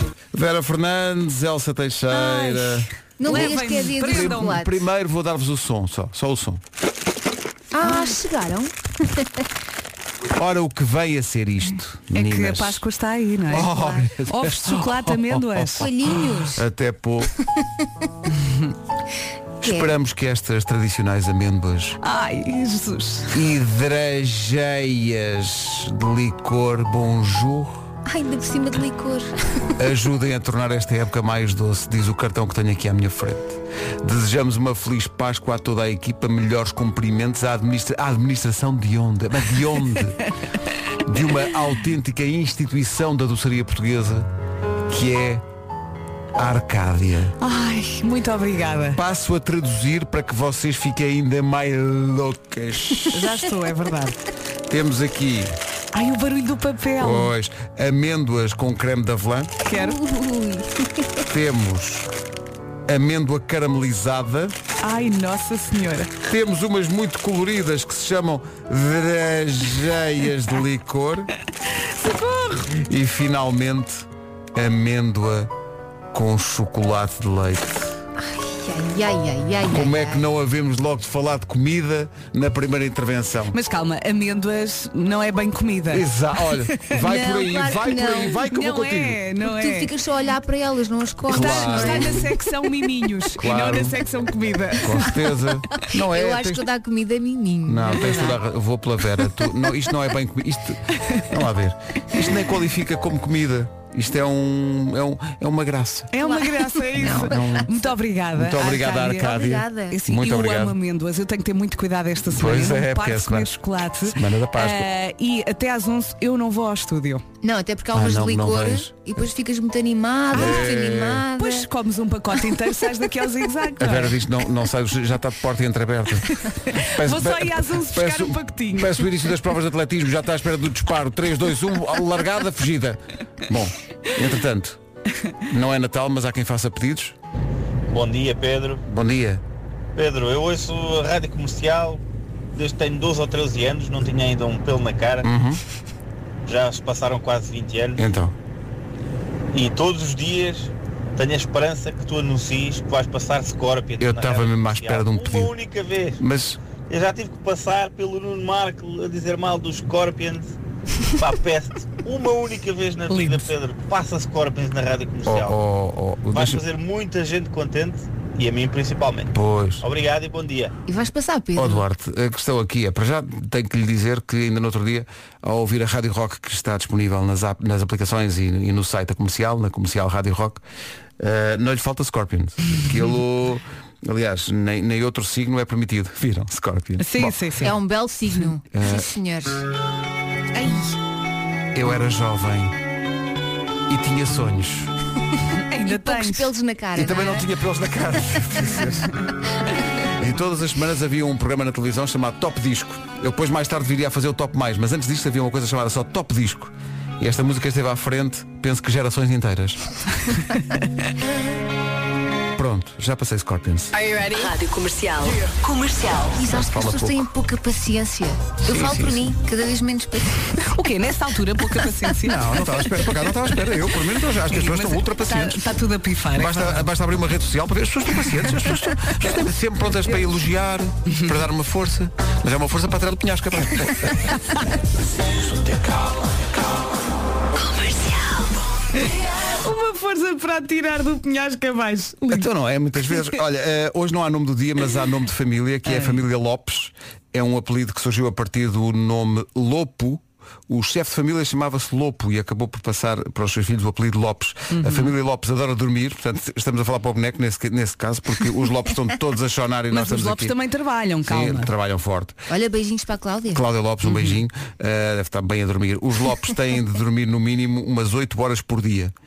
Vera Fernandes, Elsa Teixeira. Não Levem-me, digas que é dia de prendam-me chocolate. Primeiro vou dar-vos o som, só, só o som. Ah, chegaram? Ora, o que veio a ser isto? É que a meninas? Páscoa está aí, não é? Oh, Claro. meu Deus. Ovos de chocolate, amêndoas. Olhinhos. Até pouco. Que é? Esperamos que estas tradicionais amêndoas Ai, Jesus. e drageias de licor bonjour Ai, ainda por cima de licor. ajudem a tornar esta época mais doce, diz o cartão que tenho aqui à minha frente. Desejamos uma feliz Páscoa a toda a equipa, melhores cumprimentos à, administra- à administração de onda. Mas de onde? De uma autêntica instituição da doçaria portuguesa, que é a Arcádia. Ai, muito obrigada. Passo a traduzir para que vocês fiquem ainda mais loucas. Já estou, é verdade. Temos aqui, Ai, o barulho do papel. pois, amêndoas com creme de avelã. Quero. Ui. Temos amêndoa caramelizada. Ai, Nossa Senhora. Temos umas muito coloridas que se chamam drageias de licor. Socorro! E finalmente, amêndoa com chocolate de leite. Ai, ai, ai, ai, Como ai, é que não havemos logo de falar de comida na primeira intervenção? Mas calma, amêndoas não é bem comida. Exato, olha, vai Não, por aí, claro vai que por não. aí, vai que eu não vou contigo. é, não Tu é. ficas só a olhar para elas, não as corres. Está, Claro. está na secção miminhos e Claro. não na secção comida. Com certeza. Não é? Eu acho tens- que eu dá comida a miminho. é? Não, tens toda a ra- Eu vou pela Vera. Tu- não, isto não é bem comida. Isto. Vamos lá ver. Isto nem qualifica como comida. Isto é um. É, um, é uma graça. É uma graça, é isso. não. Muito obrigada. Muito obrigado, Arcádia. Arcádia. Obrigada. Assim, Muito eu obrigado. amo amêndoas, eu tenho que ter muito cuidado esta semana. Pois eu não é, porque paro é de comer semana- chocolate. Semana da Páscoa. Ah, e até às 11 eu não vou ao estúdio. Não, até porque há Ah, umas não, de não licor vejo. e depois ficas muito Ah, animada, É. desanimada. Pois comes um pacote inteiro, sais daqui aos zigzag. A Vera diz que não, não sai, do- já está de porta entreaberta. Parece- Vou só ir às 11 buscar um pacotinho. Parece o início das provas de atletismo, já está à espera do disparo. um, 3, 2, 1, largada, fugida. Bom, entretanto, não é Natal, mas há quem faça pedidos. Bom dia, Pedro. Bom dia. Pedro, eu ouço a rádio comercial desde que tenho 12 ou 13 anos, não tinha ainda um pelo na cara. Hum. Já se passaram quase 20 anos Uhum. Então. e todos os dias tenho a esperança que tu anuncies que vais passar Scorpion. Eu na estava rádio mesmo à comercial. espera de um Uma pedido. única vez. Mas Eu já tive que passar pelo Nuno Marco a dizer mal dos Scorpions. Pá, peste. Uma única vez na vida, Lindo. Pedro, passa Scorpions na rádio Oh, comercial. oh, oh, Vais deixa- fazer muita gente contente e a mim principalmente. Pois. Obrigado e bom dia. E vais passar, Ó Pedro. Duarte, a questão aqui é, para já tenho que lhe dizer que ainda no outro dia, ao ouvir a Rádio Rock que está disponível nas, ap- nas aplicações e, e no site da comercial, na comercial Rádio Rock, eh, não lhe falta Scorpions. Aquilo, aliás, nem, nem outro signo é permitido. Viram? Scorpions. Sim, Bom, sim, sim. É um belo signo. É. Sim, senhores. Ai, Eu era jovem e tinha sonhos. Ainda e poucos tens. pelos na cara. E também é? não tinha pelos na cara. E todas as semanas havia um programa na televisão chamado Top Disco. Eu depois mais tarde viria a fazer o Top Mais, mas antes disto havia uma coisa chamada só Top Disco. E esta música esteve à frente, penso que gerações inteiras. Pronto, já passei Scorpions. Rádio Comercial. Comercial. E sabes que Fala as pessoas pouco. têm pouca paciência. Eu Sim, falo sim, por sim. mim, cada vez menos paciência. O quê? Nesta altura, pouca paciência. Não, não estava à espera, por acaso não estava à espera. Eu, por mim, não já. Acho que as pessoas estão ultra pacientes. Está tudo a pifar. é Basta, basta abrir uma rede social para ver as pessoas estão pacientes, as pessoas estão, as pessoas estão sempre prontas para elogiar, para dar uma força. Mas é uma força para tirar do penhasco. pá. Uma força para tirar do penhasco abaixo. Então não, é muitas vezes. Olha, eh, hoje não há nome do dia, mas há nome de família, que é a família Lopes. É um apelido que surgiu a partir do nome Lopo. O chefe de família chamava-se Lopo e acabou por passar para os seus filhos o apelido Lopes. Uhum. A família Lopes adora dormir, portanto estamos a falar para o boneco nesse, nesse caso, porque os Lopes estão todos a chonar e nós Mas estamos os Lopes aqui. também trabalham, Sim, calma. trabalham forte. Olha, beijinhos para a Cláudia. Cláudia Lopes, um Uhum. beijinho. Uh, deve estar bem a dormir. Os Lopes têm de dormir no mínimo umas 8 horas por dia.